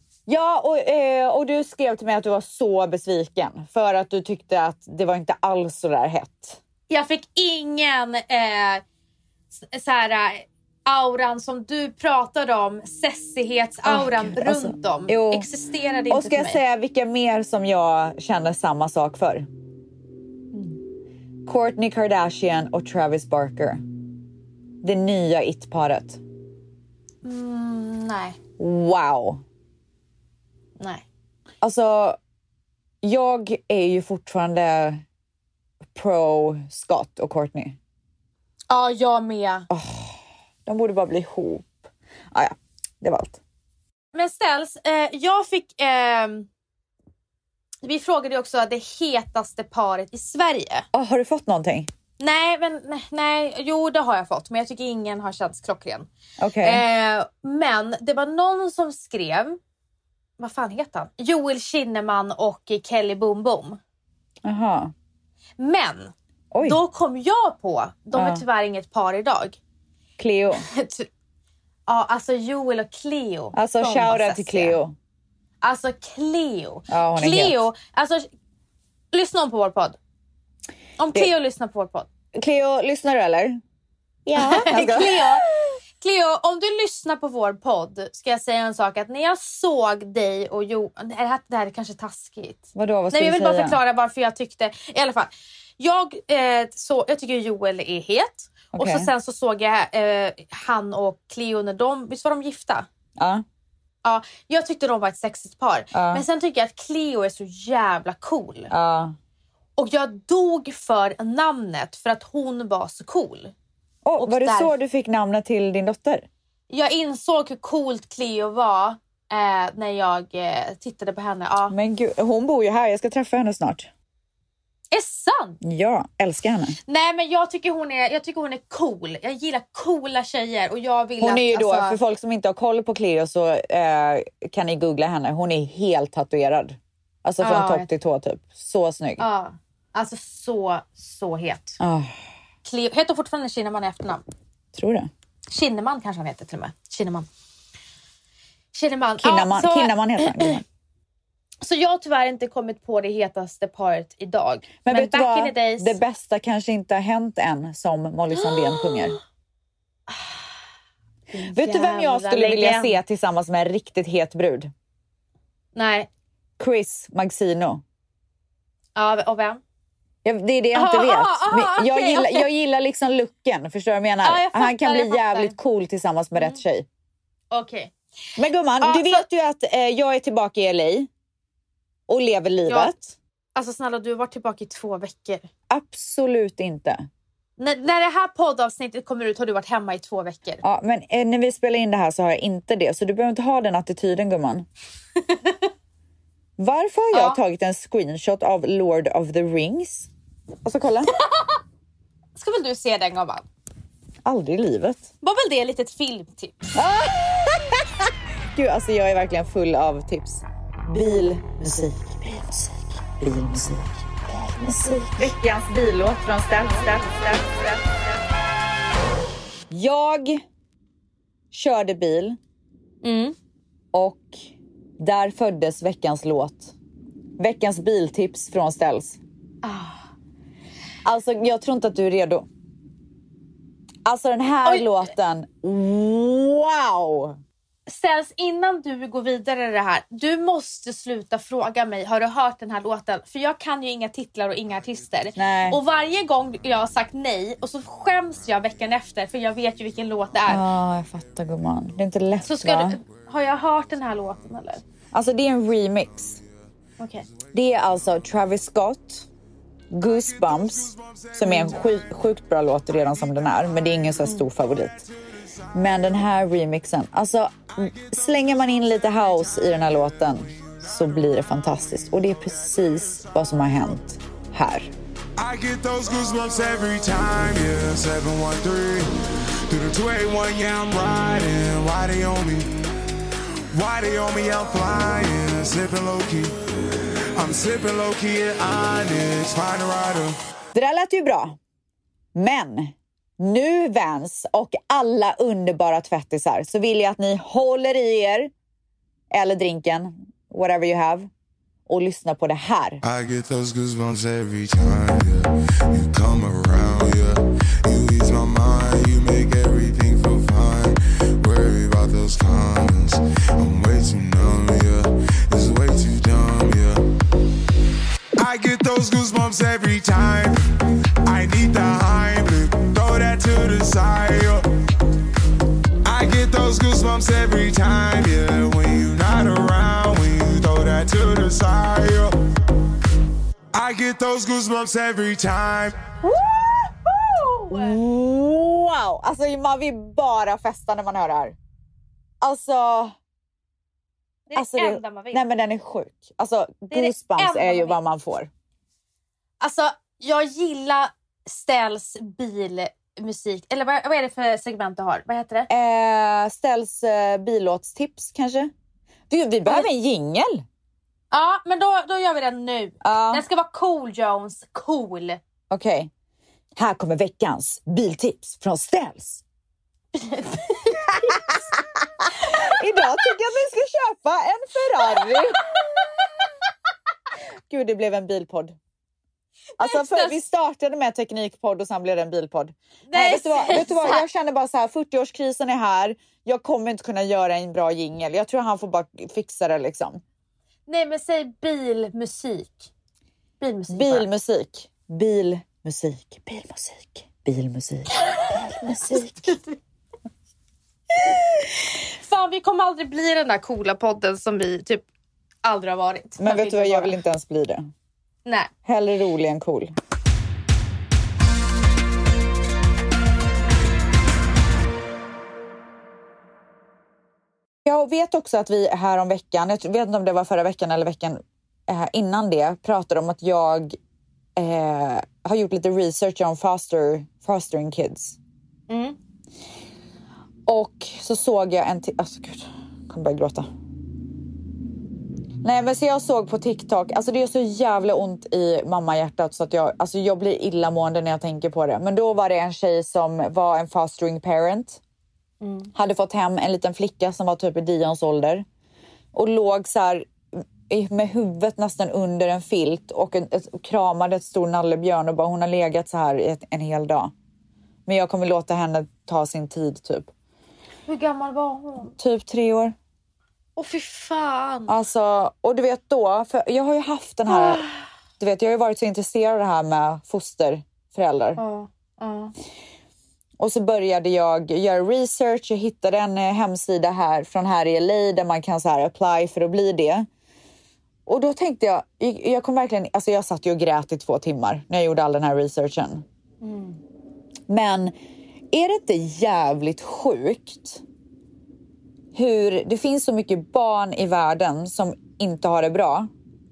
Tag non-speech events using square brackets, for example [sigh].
Ja, och, eh, och du skrev till mig att du var så besviken för att du tyckte att det var inte alls så där hett. Jag fick ingen eh, s- så här, eh, auran som du pratade om, Åh, sessighet-auran Gud, alltså. runt om. Jo. Existerade Och inte ska för jag mig. säga vilka mer som jag känner samma sak för? Mm. Kourtney Kardashian och Travis Barker. Det nya it-paret. Mm, nej, Wow! nej. Alltså, jag är ju fortfarande pro Scott och Courtney. Ja, jag med. De borde bara bli ihop. Ah, ja, det var allt. Men ställs, eh, jag fick... Eh, vi frågade ju också det hetaste paret i Sverige. Ah, har du fått någonting? Nej, men nej, nej, jo det har jag fått. Men jag tycker ingen har känts klockren. Okej. Eh, men det var någon som skrev, vad fan heter han? Joel Kinnaman och Kelly Boom Boom. Jaha. Men Oj, då kom jag på, de är Ja. tyvärr inget par idag. [laughs] Cleo. Ty- ja, alltså Joel och Cleo. Alltså de var shoutout till sessiga. Cleo. Alltså Cleo. Ja, hon är Cleo, alltså lyssna om på vår podd. Om Cleo lyssnar på vår podd. Cleo, lyssnar du eller? [laughs] Alltså, Ja. Cleo, Cleo, om du lyssnar på vår podd ska jag säga en sak. Att när jag såg dig och Johan... Det här, det här är kanske taskigt. Vadå, vad ska Nej, du jag vill säga? bara förklara varför jag tyckte... I alla fall. Jag, eh, så, jag tycker Joel är het. Och Okej. så sen så såg jag eh, han och Cleo när de... Visst var de gifta? Ja. Ja, jag tyckte de var ett sexigt par. Ja. Men sen tycker jag att Cleo är så jävla cool. ja. Och jag dog för namnet för att hon var så cool. Oh, Och var det där- så du fick namnet till din dotter? Jag insåg hur coolt Cleo var eh, när jag eh, tittade på henne. Ja. Men gud, hon bor ju här. Jag ska träffa henne snart. Är sant? Ja, älskar henne. Nej, men jag tycker, hon är, jag tycker hon är cool. Jag gillar coola tjejer och jag vill Hon att... är ju då, alltså, för folk som inte har koll på Cleo så eh, kan ni googla henne. Hon är helt tatuerad. Alltså från Ja, topp jag- till tå typ. Så snygg. Ja, alltså så, så het. Ah, Cleo, heter hon fortfarande Kinnaman i efternamn? tror det. Kinnaman kanske han heter till och med. Kinnaman. Kinnaman. Kinnaman, ja, så, Kinnaman heter [laughs] han. Kinnaman. så jag har tyvärr inte kommit på det hetaste paret idag. Men, Men, vet du back in vad? the days... Det bästa kanske inte har hänt än som Molly [gasps] Sandén sjunger. Vet du vem jag jävla skulle vilja legend. se tillsammans med en riktigt het brud? Nej. Chris Maxino. Ja, och vem? Jag, det är det jag Aha, inte vet. aha, aha, Men jag, Ah, okej, gillar, okej. jag gillar liksom looken. Förstår du vad jag menar? Ja, jag fattar, Han kan bli jag fattar. Mm. jävligt cool tillsammans med rätt tjej. Okej. Men gumman, Ja, du så- vet ju att eh, jag är tillbaka i LA och lever livet. Alltså snälla, du har varit tillbaka i två veckor. Absolut inte. När, när det här poddavsnittet kommer ut har du varit hemma i två veckor. Ja, men eh, när vi spelar in det här så har jag inte det, så du behöver inte ha den attityden [laughs] gumman. Varför har jag Ja. tagit en screenshot av Lord of the Rings? Alltså [laughs] kolla, Ska väl du se den gumman? aldrig i livet. Var väl det ett litet filmtips? Gud, alltså jag är verkligen full av tips. Bilmusik, bilmusik, bilmusik, bilmusik. Veckans bilåt från Ställ, Ställ, Ställ, Ställ, Ställ. Jag körde bil Mm. och där föddes veckans låt. Veckans biltips från Ställs. Ah. Alltså, jag tror inte att du är redo. Alltså den här Oj. låten, wow! Ställs innan du går vidare i det här. Du måste sluta fråga mig, har du hört den här låten? För jag kan ju inga titlar och inga artister. Nej. Och varje gång jag har sagt nej och så skäms jag veckan efter för jag vet ju vilken låt det är. Ja, jag fattar gumman. Det är inte lätt Så ska va? du, har jag hört den här låten eller? Alltså det är en remix. Okej. Det är alltså Travis Scott, Goosebumps, som är en sjukt, sjukt bra låt redan som den är, men det är ingen så här stor favorit. Men den här remixen, alltså m- slänger man in lite house i den här låten så blir det fantastiskt. Och det är precis vad som har hänt här. I get those goosebumps every time, yeah. 713 through the 281, yeah, I'm riding. Why they on me? Why they on me? I'm flying, sipping low key. I'm sipping low key at Onyx, find a rider. Det där lät ju bra. Men nu Vans och alla underbara tvättisar så vill jag att ni håller i er, eller drinken, whatever you have, och lyssnar på det här. I get those goosebumps every time yeah. you come around. Yeah, you ease my mind. You make everything feel fine. Worry about those comments. I'm way too numb. Yeah, it's way too dumb. Yeah, I get those goosebumps every time. I need the Heimlich. Throw that to the side. Yeah. I get those goosebumps every time. Yeah, when you're not around. When you throw that to the side. Yeah. I get those goosebumps every time. Wow! Alltså man vill bara festa när man hör det här. Alltså... Det är alltså, det enda man vill. Nej men den är sjuk. Alltså är det goosebumps enda är, ju man vad man får. Alltså, jag gillar Ställs bilmusik. Eller vad, vad är det för segment du har? Vad heter det? Eh, ställs eh, bilåtstips kanske? Du, vi behöver Alltså- en jingel! Ja, men då, då gör vi den nu. Ja. Den ska vara cool Jones. Cool. Okej. Här kommer veckans biltips från Ställs. Idag tycker jag att vi ska köpa en Ferrari. Gud, det blev en bilpodd. Alltså, för vi startade med teknikpodd och sen blev det en bilpodd. Nej, vet, du vad, vet du vad? Jag känner bara så här, 40-årskrisen är här. Jag kommer inte kunna göra en bra jingel. Jag tror han får bara fixa det liksom. [laughs] Nej, men säg bilmusik. Bilmusik. bara. Bilmusik. Bilmusik. Bilmusik. Bilmusik. Bilmusik. Fan, vi kommer aldrig bli den där coola podden som vi typ aldrig har [laughs] varit. Men vet du vad, jag bara- vill inte ens bli det. Nej. Hellre rolig än cool. Jag vet också att vi här om veckan, jag vet inte om det var förra veckan eller veckan eh, innan det, pratade om att jag eh, har gjort lite research om foster, fostering kids. Mm. Och så såg jag en... ti- Alltså gud, jag kommer börja gråta. Nej men så jag såg på TikTok, alltså det är så jävla ont i mammahjärtat så att jag, alltså jag blir illamående när jag tänker på det. Men då var det en tjej som var en fostering parent. Hade fått hem en liten flicka som var typ i Dions ålder. Och låg så här i- med huvudet nästan under en filt och en, ett, kramade ett stor nallebjörn och bara hon har legat så här i ett, en hel dag. Men jag kommer låta henne ta sin tid typ. Hur gammal var hon? Typ tre år. Åh, fy fan. Alltså, och du vet då, för jag har ju haft den Ah. här... Du vet, jag har ju varit så intresserad av det här med fosterföräldrar. Ja. ja. Och så började jag göra research. Jag hittade en eh, hemsida här från här i LA där man kan så här apply för att bli det. Och då tänkte jag, jag- jag kom verkligen, alltså jag satt ju och grät i två timmar när jag gjorde all den här researchen. Mm. Men är det inte jävligt sjukt hur det finns så mycket barn i världen som inte har det bra?